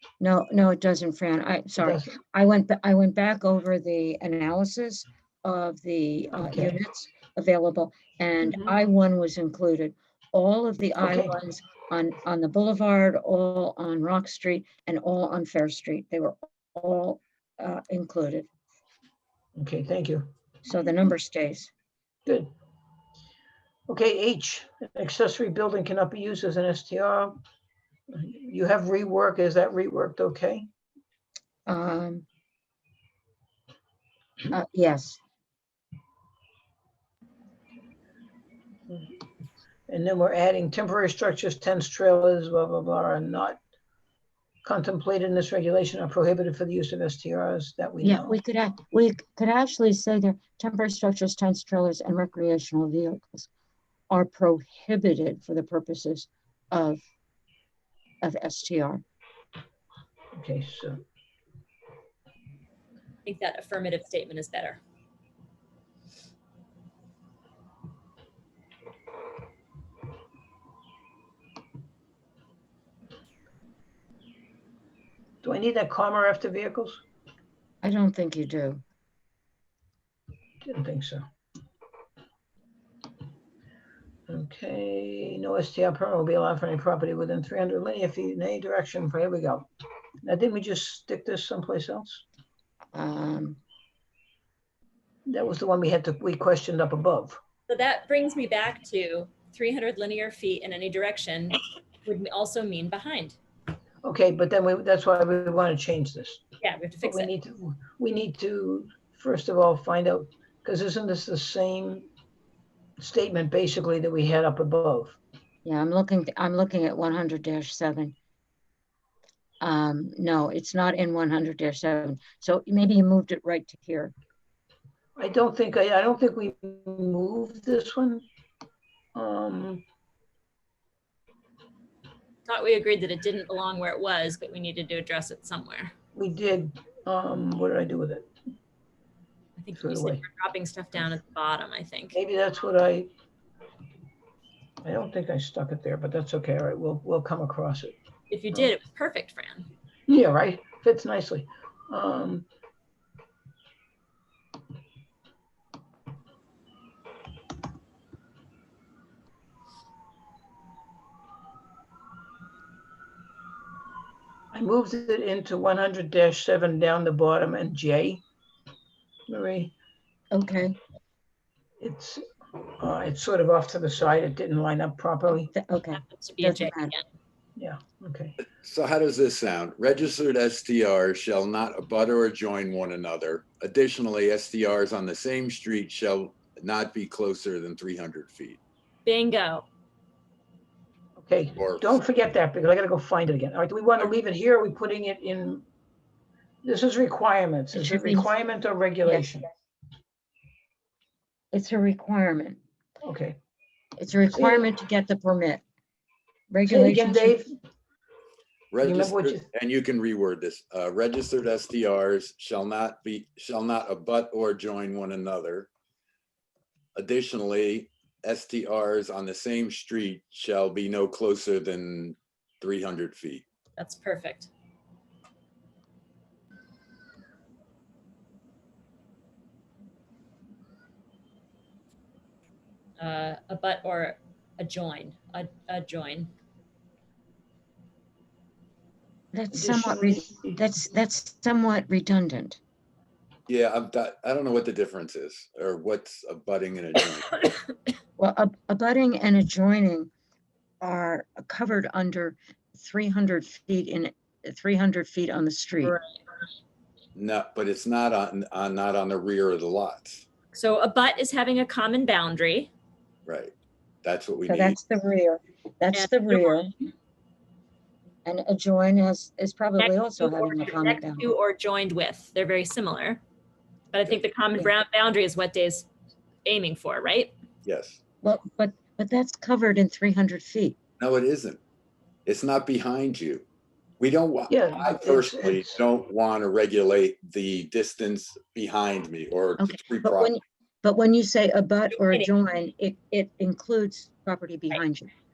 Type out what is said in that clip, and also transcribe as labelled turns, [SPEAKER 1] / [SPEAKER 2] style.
[SPEAKER 1] No, no, it doesn't, Fran. I, sorry.
[SPEAKER 2] Does-
[SPEAKER 1] I went, ba- I went back over the analysis of the uh,
[SPEAKER 2] Okay.
[SPEAKER 1] units available and
[SPEAKER 2] Mhm.
[SPEAKER 1] I one was included. All of the I
[SPEAKER 2] Okay.
[SPEAKER 1] ones on, on the boulevard, all on Rock Street and all on Fair Street. They were all uh, included.
[SPEAKER 2] Okay, thank you.
[SPEAKER 1] So the number stays.
[SPEAKER 2] Good. Okay, H, accessory building cannot be used as an STR. You have rework, is that reworked okay?
[SPEAKER 1] Um, uh, Yes,
[SPEAKER 2] And then we're adding temporary structures, tents, trailers, blah, blah, blah, are not contemplated in this regulation are prohibited for the use of STRs that we
[SPEAKER 1] yeah,
[SPEAKER 2] know.
[SPEAKER 1] we could, act- we c- could actually say there, temporary structures, tents, trailers, and recreational vehicles are prohibited for the purposes of, of STR.
[SPEAKER 2] Okay, so,
[SPEAKER 3] I think that affirmative statement is better.
[SPEAKER 2] do I need that comma after vehicles?
[SPEAKER 1] I don't think you do.
[SPEAKER 2] Didn't think so. Okay, no STR permit will be allowed for any property within three hundred linear feet in any direction, here we go. Now, didn't we just stick this someplace else?
[SPEAKER 1] Um,
[SPEAKER 2] That was the one we had to, we questioned up above.
[SPEAKER 3] So that brings me back to 300 linear feet in any direction would also mean behind.
[SPEAKER 2] Okay, but then we, that's why we want to change this.
[SPEAKER 3] Yeah, we have to
[SPEAKER 2] But
[SPEAKER 3] fix
[SPEAKER 2] we
[SPEAKER 3] it.
[SPEAKER 2] need to, we need to, first of all, find out, because isn't this the same statement basically that we had up above?
[SPEAKER 1] yeah, I'm looking, I'm looking at one hundred seven. Um, no, it's not in one hundred seven. So maybe you moved it right to here.
[SPEAKER 2] I don't think, I, I don't think we moved this one. Um,
[SPEAKER 3] Thought we agreed that it didn't belong where it was, but we needed to address it somewhere.
[SPEAKER 2] We did, um, what did I do with it?
[SPEAKER 3] I think
[SPEAKER 2] Threw
[SPEAKER 3] you
[SPEAKER 2] it
[SPEAKER 3] said
[SPEAKER 2] away.
[SPEAKER 3] we're dropping stuff down at the bottom, I think.
[SPEAKER 2] Maybe that's what I, I don't think I stuck it there, but that's okay, all right, we'll, we'll come across it.
[SPEAKER 3] If you did, it was perfect, Fran.
[SPEAKER 2] Yeah, right, fits nicely. Um. I moved it into one hundred seven down the bottom and J. Marie?
[SPEAKER 1] Okay,
[SPEAKER 2] It's, uh, it's sort of off to the side. It didn't line up properly.
[SPEAKER 1] th- okay.
[SPEAKER 3] Happens to be a
[SPEAKER 1] Doesn't
[SPEAKER 3] J
[SPEAKER 1] matter.
[SPEAKER 3] again.
[SPEAKER 2] Okay.
[SPEAKER 4] So how does this sound? Registered STRs shall not abut or join one another. Additionally, STRs on the same street shall not be closer than 300 feet.
[SPEAKER 3] Bingo.
[SPEAKER 2] Okay.
[SPEAKER 4] Or
[SPEAKER 2] Don't forget that because I gotta go find it again. All right, do we want to leave it here? Are we putting it in? This is requirements.
[SPEAKER 1] It
[SPEAKER 2] Is
[SPEAKER 1] should
[SPEAKER 2] it
[SPEAKER 1] be-
[SPEAKER 2] requirement or regulation?
[SPEAKER 1] It's a requirement.
[SPEAKER 2] Okay.
[SPEAKER 1] It's a requirement to get the permit.
[SPEAKER 2] Say it again,
[SPEAKER 1] Regulations. are-
[SPEAKER 2] Dave. remember what
[SPEAKER 4] registered, and you can reword this, uh, registered STRs shall not be, shall not abut or join one another. Additionally, STRs on the same street shall be no closer than 300 feet.
[SPEAKER 3] That's perfect. Uh, a but or a join, a, a join.
[SPEAKER 1] That's somewhat, re-
[SPEAKER 2] Additionally-
[SPEAKER 1] that's, that's somewhat redundant.
[SPEAKER 4] Yeah, I'm, di- I don't know what the difference is or what's abutting and adjoining.
[SPEAKER 1] Well, ab- abutting and adjoining are covered under three hundred feet in, three hundred feet on the street.
[SPEAKER 3] Right.
[SPEAKER 4] No, but it's not on, on, not on the rear of the lots,
[SPEAKER 3] So a but is having a common boundary.
[SPEAKER 4] right? That's what we
[SPEAKER 1] So
[SPEAKER 4] need.
[SPEAKER 1] that's the rear, that's
[SPEAKER 3] And
[SPEAKER 1] the rear. And adjoin is, is probably
[SPEAKER 3] Next
[SPEAKER 1] also
[SPEAKER 3] to or-
[SPEAKER 1] having a comment
[SPEAKER 3] next
[SPEAKER 1] down.
[SPEAKER 3] to Or joined with, they're very similar. But I think the common
[SPEAKER 1] Yeah.
[SPEAKER 3] brown boundary is what Dave's aiming for, right?
[SPEAKER 4] Yes.
[SPEAKER 1] Well, but, but that's covered in three hundred feet.
[SPEAKER 4] No, it isn't. It's not behind you. We don't want,
[SPEAKER 2] Yeah,
[SPEAKER 4] I
[SPEAKER 2] it's-
[SPEAKER 4] personally
[SPEAKER 2] it's-
[SPEAKER 4] don't want to regulate the distance behind me or
[SPEAKER 1] Okay,
[SPEAKER 4] three
[SPEAKER 1] But when,
[SPEAKER 4] property.
[SPEAKER 1] but when you say abut or
[SPEAKER 3] Adjoining.
[SPEAKER 1] adjoin, it, it includes property behind you.